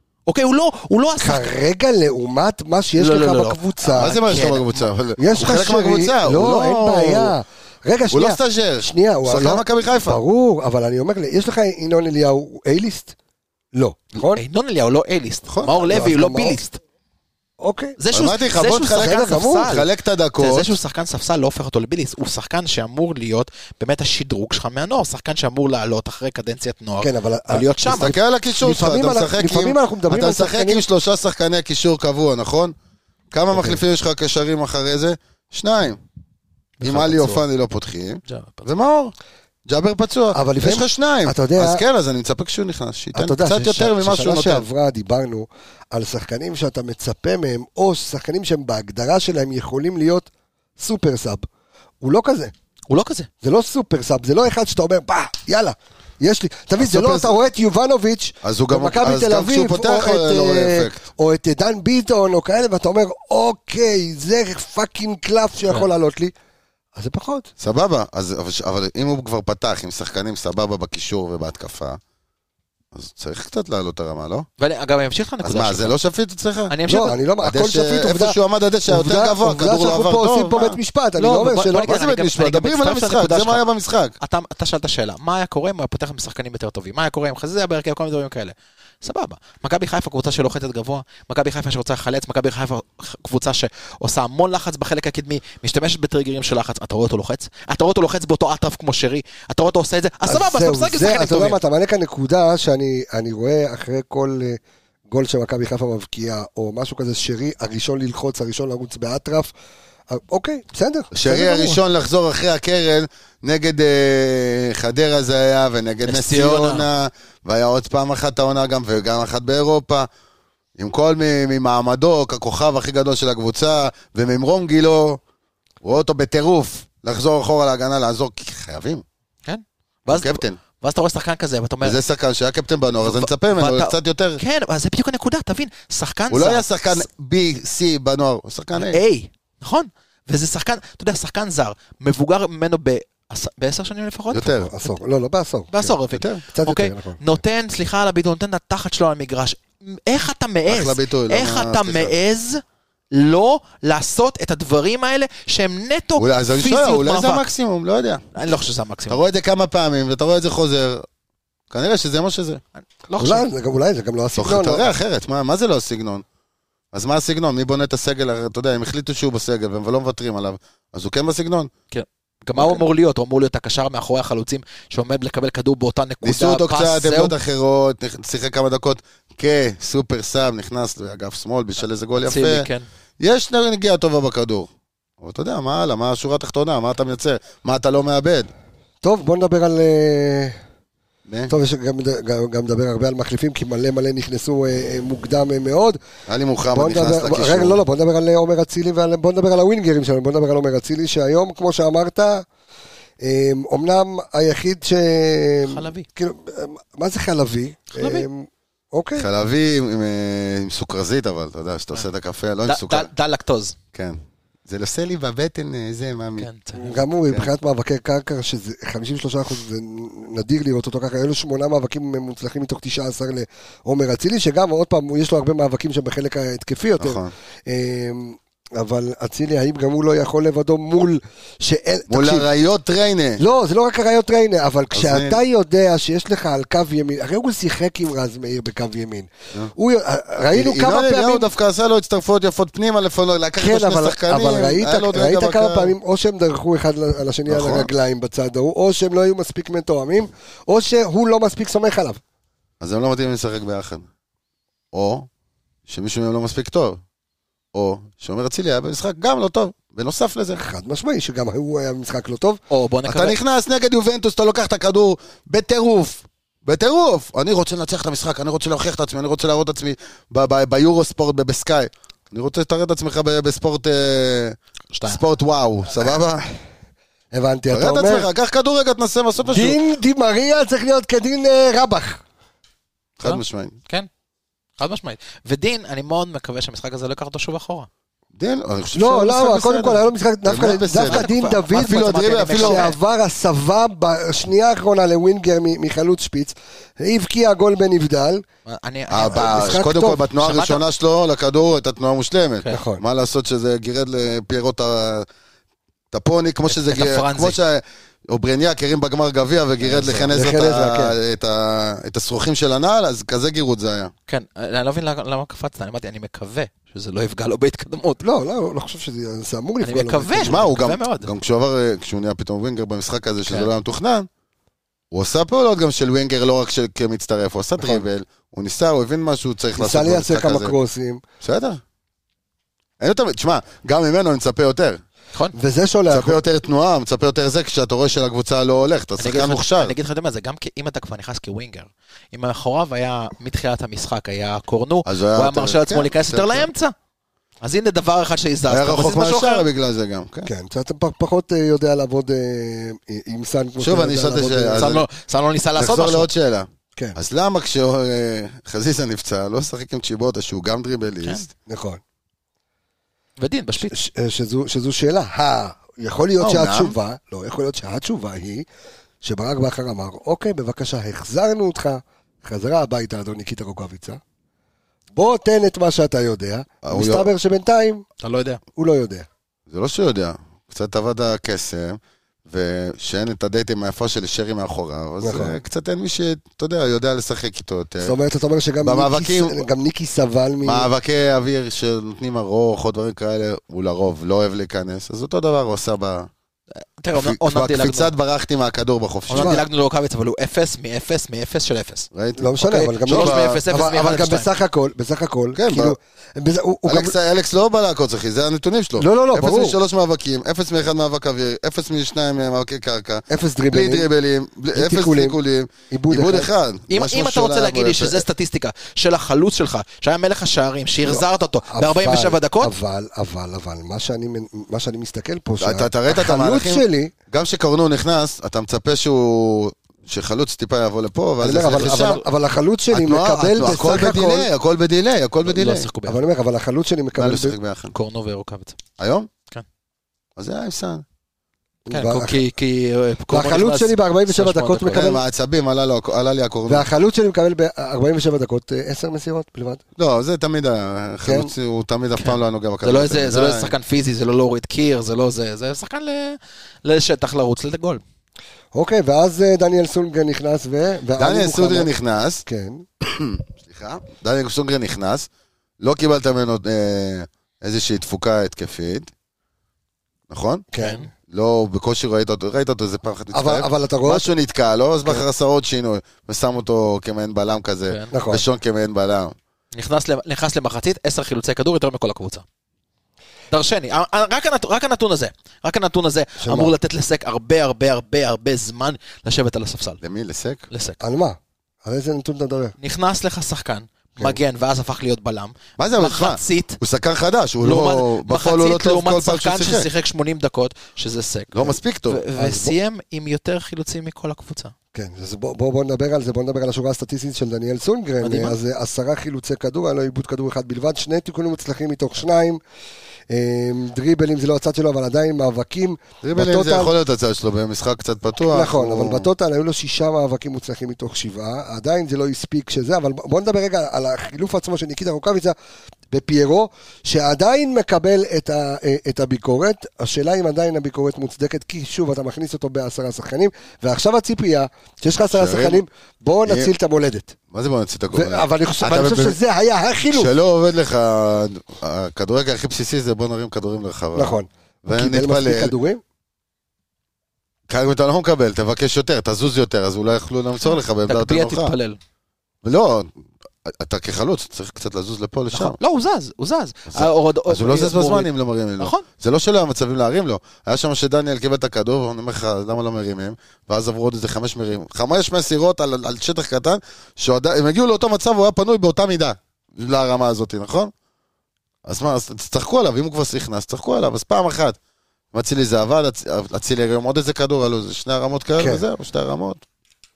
אוקיי, הוא לא, הוא לא השחקן. כרגע לעומת מה שיש לא, לך לא, לא, לא. בקבוצה. מה זה מה יש כן. לו בקבוצה? אבל יש הוא לך חלק שרי, מהקבוצה, הוא לא, אין בעיה. רגע, הוא שנייה. לא סטאז'ר, שנייה, הוא שחקן לא- מכבי חיפה. ברור, אבל אני אומר, יש לך ינון אליהו, הוא A-ליסט? לא, נכון? ינון אליהו לא אייליסט, נכון. מאור לא, לוי אז הוא לא גם מאור. ביליסט. אוקיי. זה שהוא אמרתי זה לך, בוא שהוא תחלק שחקן בסדר גמור, ספסל, חלק את זה, זה הדקות, שהוא שחקן ספסל לא הופך אותו לביליס, הוא שחקן שאמור להיות באמת השדרוג שלך מהנוער, שחקן שאמור לעלות אחרי קדנציית נוער, כן, אבל- ולהיות שם. תסתכל על הקישור שלך, לפעמים אתה אנחנו- משחק עם... לפעמים אנחנו מדברים אתה על משחק שחקנים- אוקיי. עם שלושה שחקני קישור קבוע, נכון? כמה מחליפים יש לך קשרים אחרי זה? שניים. נכון, אם עלי פצוע. אופני לא פותחים, ג'אבר פצוע. ומאור. ג'אבר פצוע, אבל לפעמים- יש לך שניים. אתה יודע- אז כן, אז אני מצפה כשהוא נכנס, שייתן אתה יודע כן, קצת יותר ממה שהוא ששנה נותן. שעברה דיברנו על שחקנים שאתה מצפה מהם, או שחקנים שהם בהגדרה שלהם יכולים להיות סופר סאב. הוא לא כזה. הוא לא כזה. זה לא סופר סאב, זה לא אחד שאתה אומר, בא, יאללה, יש לי. תבין, זה הסופר לא, אתה זה- רואה את יובנוביץ', אז הוא גם- במכבי אז תל גם אביב, כשהוא פותח או לא את, רואה אה, אפקט. או את אה, כן. דן ביטון, או כאלה, ואתה אומר, אוקיי, זה פאקינג קלף שיכול לעלות לי. אז זה פחות. סבבה, אז, אבל, ש- אבל אם הוא כבר פתח עם שחקנים סבבה בקישור ובהתקפה, אז צריך קצת לעלות את הרמה, לא? ואני אגב, אני אמשיך את הנקודה אז שלך. מה, זה לא שפיט אצלך? אני אמשיך... לא, אני לא... הכל הדשא- שפיט, עובדה. איפה שהוא עמד הדשא יותר עובדה- אה, גבוה, עובדה הכדור לא שאנחנו עבר פה טוב, עושים פה מה? בית משפט, אני לא, לא בוא- אומר שלא. בוא נגיד- מה זה אני בית גם- משפט? אני גם מדברים על מצטרף המשחק, לנקודה זה מה שלך. היה במשחק. אתה, אתה שאלת שאלה, מה היה קורה אם הוא היה פותח עם שחקנים יותר טובים? מה היה קורה אם חזיזה היה בהרכב, כל מיני דברים כאלה. סבבה. מכבי חיפה קבוצה שלוחצת גבוה, מכבי חיפה שרוצה לחלץ, מכבי חיפה קבוצה שעושה המון לחץ בחלק הקדמי, משתמשת בטריגרים של לחץ. אתה רואה אותו לוחץ? אתה רואה אותו לוחץ באותו אטרף כמו שרי? אתה רואה אותו עושה את זה? אז סבבה, אז אתה זהו, משחק עם זה- שחקנים אתה יודע טובים. מה, אתה מעלה כאן נקודה שאני אני רואה אחרי כל אה, גול שמכבי חיפה מבקיעה, או משהו כזה, שרי הראשון ללחוץ, הראשון לרוץ באטרף. אה, אוקיי, בסדר. שרי בסדר גמור. הראשון לחזור אחרי הקרן, נגד אה, חדרה זה היה, ונגד נס נס ציונה. ציונה, והיה עוד פעם אחת העונה גם, וגם אחת באירופה. עם כל מ- ממעמדו, ככוכב הכי גדול של הקבוצה, וממרום גילו, רואה אותו בטירוף, לחזור אחורה להגנה, לעזור, כי חייבים, כן. הוא ואז, קפטן. ואז אתה רואה שחקן כזה, ואתה אומר... אוקיי, וזה שחקן שהיה קפטן בנוער, אז אני מצפה ממנו ואתה- קצת יותר. כן, אבל זה בדיוק הנקודה, תבין. שחקן הוא לא זר- היה שחקן B, C בנוער, הוא שחקן A. איי, נכון. וזה שחקן, אתה יודע, שחקן זר, מבוגר ממנו בעש- בעשר שנים לפחות? יותר. כן, עשור, לא, לא בעשור. בעשור רביעי. יותר, קצת יותר, אוקיי? נכון. נותן, סליחה על הביטוי, נותן את התחת שלו על המגרש. איך אתה מעז? אחלה ביטוי, לא, איך מה, אתה סליחה. מעז לא לעשות את הדברים האלה שהם נטו אולי, אז אני שואל, פיזיות אולי זה מאבק? המקסימום, לא יודע. אני לא חושב שזה אתה המקסימום. רואה את זה כמה פעמים, ואתה רואה את זה חוזר, כנראה שזה מה שזה. לא חושב. אולי זה גם- אולי זה גם לא תוך הסגנון. אתה לא? רואה אחרת, מה מה זה לא הסגנון? אז מה הסגנון? מי בונה את הסגל? הרי, אתה יודע, הם החליטו שהוא בסגל והם לא מוותרים עליו, אז הוא כן בסגנון. גם מה הוא אוקיי. אמור להיות? הוא אמור להיות הקשר מאחורי החלוצים שעומד לקבל כדור באותה נקודה. ניסו אותו פס, קצת, לא זהו. עמדות אחרות, נכ- שיחק כמה דקות כסופר סאב, נכנס לאגף שמאל, בשל איזה גול ציני, יפה. כן. יש נגיעה טובה בכדור. אבל אתה יודע, מה הלאה? מה השורה התחתונה? מה אתה מייצר? מה אתה לא מאבד? טוב, בוא נדבר על... אה, נה, טוב, יש גם, גם, גם לדבר הרבה על מחליפים, כי מלא מלא נכנסו אה, אה, מוקדם אה, מאוד. עלי בוא מוחמד נכנס נדבר, בוא- רגע, לא, לקישור. לא, בוא נדבר על אה, עומר אצילי, ועל- בוא נדבר על הווינגרים שלנו, בוא נדבר על עומר אצילי, שהיום, כמו שאמרת, אה, אומנם היחיד ש... חלבי. כאילו, אה, מה זה חלבי? חלבי. אה, אוקיי. חלבי עם, אה, עם סוכרזית, אבל אתה יודע, שאתה עושה את הקפה, לא עם ד- סוכר. ד- דל לקטוז. כן. זה עושה לי בבטן אה, זה, מאמי. כן, זה- גם הוא, מבחינת מאבקי קרקע, שזה 53 אחוז, זה נדיר לראות אותו ככה, היו לו שמונה מאבקים מוצלחים מתוך 19 לעומר אצילי, שגם, עוד פעם, יש לו הרבה מאבקים שם בחלק ההתקפי יותר. נכון. אמ, אבל אצילי, האם גם הוא לא יכול לבדו מול שאין... מול תקשיב, אריות ריינה. לא, זה לא רק הראיות ריינה, אבל זה- כשאתה יודע שיש לך על קו ימין, הרי הוא שיחק עם רז מאיר בקו ימין. אה. הוא- ראינו ינון כמה אליהו פעמים... דווקא עשה לו הצטרפויות יפות פנימה, לפעמים לקח לו כן, אבל, שני שחקנים. אבל ראית, היה לו עוד ראית רגע כמה בקו. פעמים, או שהם דרכו אחד ל- על השני נכון. על הרגליים בצד ההוא, או שהם לא היו מספיק מתואמים, או שהוא לא מספיק סומך עליו. אז הם לא מתאימים לשחק ביחד. או שמישהו מהם לא מספיק טוב. או שאומר אצילי היה במשחק גם לא טוב. בנוסף לזה. חד משמעי, שגם הוא היה במשחק לא טוב. או בוא אתה נקווה. נכנס נגד יובנטוס, אתה לוקח את הכדור בטירוף. בטירוף. אני רוצה לנצח את המשחק, אני רוצה להוכיח את עצמי, אני רוצה להראות את עצמי ב- ב- ביורו ספורט, ב- בסקאי. אני רוצה לתאר את עצמך ב- בספורט אה, שתיים. ספורט וואו, סבבה? הבנתי, אתה תראה את אומר, עצמך, קח כדור רגע, תנסה לעשות משהו. דין די מריה צריך להיות כדין אה, רבח. חד משמעית. כן, חד משמעית. ודין, אני מאוד מקווה שהמשחק הזה לא ייקח אותו שוב אחורה. אה, דין, אני חושב לא, שהיה משחק לא, בסדר. קודם כל היה לו משחק, דווקא- באמת בסדר. דווקא דין מה, דוד, מה, אפילו מה, הדריבל, מה, אפילו- מה, שעבר הסבה בשנייה האחרונה לווינגר מ- מחלוץ שפיץ, הבקיע גול בנבדל. מה, אני... אה, אני- ב- משחק קודם כל, טוב. בתנועה שמעת? הראשונה שלו לכדור הייתה תנועה מושלמת. כן. נכון. מה לעשות שזה גירד לפיירות ה- טפוני, כמו שזה את גירד, הפרנזי. כמו שאוברניאק הרים בגמר גביע וגירד לחן עזרא את לחן עזרא, ה- כן. את ה- את השרוכים של הנעל, אז כזה גירות זה היה. כן, אני לא מבין למה למה קפצת, אני אמרתי, אני מקווה שזה לא יפגע לו בהתקדמות. לא, לא, לא חושב שזה זה אמור אני לפגוע. לו. מקווה, אני תשמע, הוא גם, מקווה מאוד. גם כשהוא עבר, אה, כשהוא נהיה פתאום ווינגר במשחק הזה, שזה כן. לא היה מתוכנן, הוא עשה פעולות גם של ווינגר, לא רק של כמצטרף, הוא עשה נכון. דריבל, הוא ניסה, הוא הבין מה שהוא צריך לעשות ניסה לייצר במשחק כמה הזה. קרוסים, בסדר. אין יותר, תשמע, גם ממנו אני מצפה יותר. נכון? וזה שולח מצפה יותר תנועה, מצפה יותר זה, כשאתה רואה שלקבוצה לא הולך, אתה אני אגיד שחקן לך- מוכשר. אני אגיד לך, אתה יודע מה, זה גם כ- אם אתה כבר נכנס כווינגר. אם מאחוריו היה, מתחילת המשחק היה קורנו, אז הוא היה יותר- מרשה לעצמו כן, להיכנס יותר כן. לאמצע. אז הנה דבר אחד שהזזת, היה אתה רחוק מזיז משהו מהשאר אחר. בגלל זה גם, כן. כן, אתה פ- פחות אה, יודע לעבוד אה, עם סאן כמו שוב, שאתה אני יודע אשאל את לעבוד, השאלה. אה, אז סאן אני- לא- סאן לא ניסה לעשות נחזור משהו. לעוד שאלה. כן, אז למה כשחזיזה נפצע, לא שחק עם צ'יבוטה, שהוא כן. גם דריבליסט, נכון. ודין, בשפיץ. ש- אה, שזו שזו שאלה, ה- יכול להיות האומנם? שהתשובה, לא, יכול להיות שהתשובה היא שברק בכר אמר, אוקיי, בבקשה, החזרנו אותך חזרה הביתה, אדון ניקיטה רוקאביצה. בוא תן את מה שאתה יודע. אה, הוא מסתבר שבינתיים אתה לא יודע. הוא לא יודע. זה לא שהוא יודע, קצת עבד הקסם, ושאין את הדייטים היפה של שרי מאחוריו, אז נכון. אה, קצת אין מי שאתה יודע, יודע לשחק איתו יותר. זאת אומרת, אתה אומר שגם אה, במאבקים- ניקי ס- גם ניקי סבל מ... מאבקי אוויר שנותנים ארוך או דברים כאלה, הוא לרוב לא אוהב להיכנס, אז אותו דבר הוא עשה ב... תראה, עונה- עונה דילגנו. קפיצת ברחתי מהכדור בחופשי. עונה דילגנו לרוקאביץ, אבל הוא אפס מאפס מאפס של אפס. ראית? לא משנה, אוקיי, אבל גם... שלוש לא- מאפס, אפס אבל- מאחד אבל עד גם שתיים. בסך הכל, בסך הכל, כן, כאילו... בזה- הוא הוא גם... אלכס- אלכס לא בא לעקוץ, אחי, זה הנתונים שלו. לא, לא, לא, ברור. אפס משלוש מאבקים, אפס מאחד מאבק אוויר, אפס משניים מאבקי קרקע. אפס בלי דריבלים, דריבלים, בלי- בלי אפס תיקולים. תיקולים, עיבוד עיבוד אחד. אחד. אם, משהו אם אתה שלא רוצה היה להגיד בו לי יפה. שזה סטטיסטיקה של החלוץ שלך, שהיה מלך השערים, שהחזרת אותו אבל- ב-47 דקות, אבל, אבל, אבל, מה שאני, מה שאני מסתכל פה, אתה תראה את המהלכים. שלי, גם כשקרנו נכנס, אתה מצפה שהוא... שחלוץ טיפה יבוא לפה, אני ואז אומר, אבל, יחליף לשם. אבל, אבל החלוץ שלי התנועה- מקבל התנועה- בסך הכל, הכל בדיליי, הכל בדיליי, הכל לא בדיליי. שיחקו אבל ביחד. אני אומר, אבל החלוץ שלי לא מקבל, לשחק ביחד. קורנו ורוקאביץ. היום? כן. אז זה היה עם סאן. כן, וה- כי- כי... אה, קורנו והחלוץ נכנס שלי ב-47 28 דקות מקבל- כן, מהעצבים עלה לו- עלה לי הקורנר. והחלוץ שלי מקבל ב-47 דקות 10 מסירות בלבד. לא, זה תמיד היה, חלוץ הוא תמיד אף פעם לא היה נוגע בכדור. זה לא איזה זה לא די. איזה שחקן פיזי, זה לא להוריד קיר, זה לא זה, זה שחקן ל- לשטח לרוץ לגול. אוקיי, ואז אה, דניאל סונגרן נכנס ו... ואלי דניאל מוחמד- סונגרן נכנס, כן, סליחה, דניאל סונגרן נכנס, לא קיבלת ממנו אה, איזושהי תפוקה התקפית, נכון? כן. לא, בקושי ראית אותו, ראית אותו איזה פעם אחת אבל, מצטער. אבל לא- אתה רואה... משהו נתקע לו, אז בכר עשה עוד שינוי, ושם אותו כמעין בלם כזה, כן. נכון. ושון כמעין בלם. נכנס למ- נכנס למחצית, 10 חילוצי כדור יותר מכל הקבוצה. דרשני, ה- ה- רק הנת- רק הנתון הזה, רק הנתון הזה שמה? אמור לתת לסק הרבה הרבה הרבה הרבה זמן לשבת על הספסל. למי? לסק? לסק. על מה? על איזה נתון אתה מדבר? נכנס לך שחקן, מגן, ואז הפך להיות בלם. מה זה, כן. אבל תשמע, מחצית, הוא שחקן חדש, הוא לא... לעומת- בפועל הוא לא מחצית טוב כל לעומת פעם שהוא שחקן שיחק. ששיחק 80 דקות, שזה סק. כן. לא מספיק טוב. ו- בוא- וסיים עם יותר חילוצים מכל הקבוצה. כן, אז בוא, בוא, בוא נדבר על זה, בוא נדבר על השורה הסטטיסטית של דניאל סונגרן. מדהימה. אז אה, עשרה חילוצי כדור, היה לו עיבוד כדור אחד בלבד, שני תיקונים מוצלחים מתוך שניים. אה, דריבלים זה לא הצד שלו, אבל עדיין מאבקים. דריבלים זה בטוטל- יכול להיות הצד שלו במשחק קצת פתוח. נכון, הוא- אבל בטוטל היו לו שישה מאבקים מוצלחים מתוך שבעה, עדיין זה לא הספיק שזה, אבל בוא נדבר רגע על החילוף עצמו של ניקיטה רוקאביצה בפיירו, שעדיין מקבל את, ה, אה, את הביקורת, השאלה אם עדיין הביקורת מוצדקת, כי שוב, אתה מכניס אותו בעשרה שחקנים, ועכשיו הציפייה, שיש לך עשרה שרים. שחקנים, בואו יהיה- נציל את המולדת. מה זה בוא נוציא את ו- הגול? אבל כאילו- אני חושב אתה אני חושב מבין- שזה היה החילוף. כשלא עובד לך, הכדורגל הכי בסיסי זה בוא נרים כדורים לרחבה. נכון. הוא קיבל מספיק ונתפלל. כדורים? כרגע אתה לא מקבל, תבקש יותר, תזוז יותר, אז אולי יוכלו למסור לך בעמדה יותר תגביה, נוחה. תתפלל. לא, אתה כחלוץ, צריך קצת לזוז לפה, לשם. נכון. לא, הוא זז, הוא זז. אז- ההורדו- אז הוא לא זז בזמן מוריד. אם לא מרימים לו. נכון. זה לא שלא היה מצבים להרים לו. היה שם שדניאל קיבל את הכדור, ואני אומר לך, למה לא מרימים? ואז עברו עוד איזה חמש מרימים. חמש מסירות על, על שטח קטן, שהם הגיעו לאותו מצב, הוא היה פנוי באותה מידה, לרמה הזאת, נכון? אז מה, אז תצחקו עליו, אם הוא כבר נכנס, תצחקו עליו, אז פעם אחת. אם אצילי זה עבד, אצ- אצילי הרים עוד איזה כדור, עלו איזה שני הרמות כאלה, כן. וזהו, שתי הרמות.